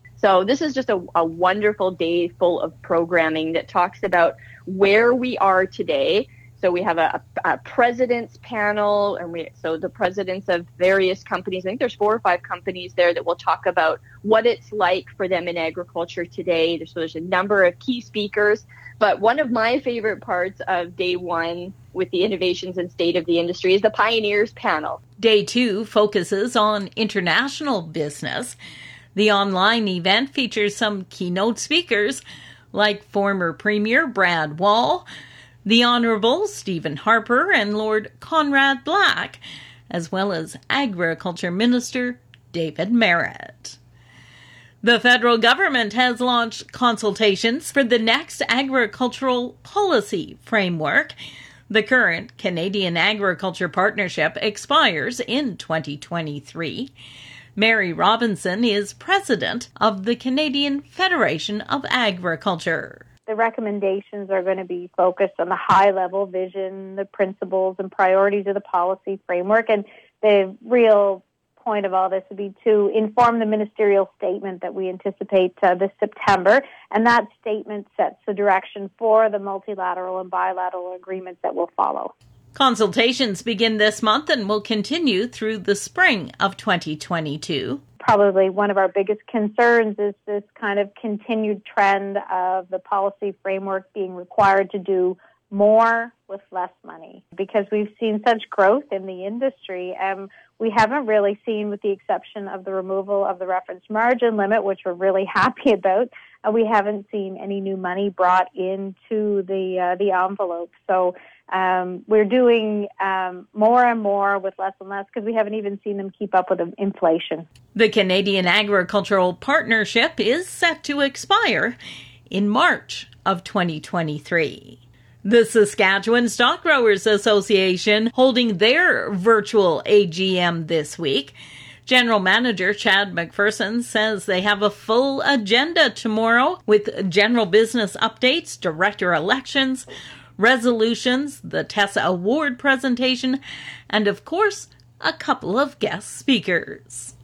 So this is just a, a, wonderful day full of programming that talks about where we are today. So we have a, a, president's panel, and we so the presidents of various companies. I think there's four or five companies there that will talk about what it's like for them in agriculture today. So there's a number of key speakers. But one of my favorite parts of day one with the innovations and state of the industry is the pioneers panel. Day two focuses on international business. The online event features some keynote speakers like former Premier Brad Wall, the Honourable Stephen Harper, and Lord Conrad Black, as well as Agriculture Minister David Marit. The federal government has launched consultations for the next agricultural policy framework. The current Canadian Agriculture Partnership expires in 2023. Mary Robinson is president of the Canadian Federation of Agriculture. The recommendations are going to be focused on the high level vision, the principles and priorities of the policy framework, and the real point of all this would be to inform the ministerial statement that we anticipate uh, this September, and that statement sets the direction for the multilateral and bilateral agreements that will follow. Consultations begin this month and will continue through the spring of 2022. Probably one of our biggest concerns is this kind of continued trend of the policy framework being required to do more with less money because we've seen such growth in the industry and we haven't really seen with the exception of the removal of the reference margin limit which we're really happy about uh, we haven't seen any new money brought into the uh, the envelope so um, we're doing um, more and more with less and less because we haven't even seen them keep up with inflation. The Canadian Agricultural Partnership is set to expire in March of 2023. The Saskatchewan Stock Growers Association holding their virtual AGM this week. General Manager Chad McPherson says they have a full agenda tomorrow with general business updates, director elections, resolutions, the TESA Award presentation, and of course, a couple of guest speakers.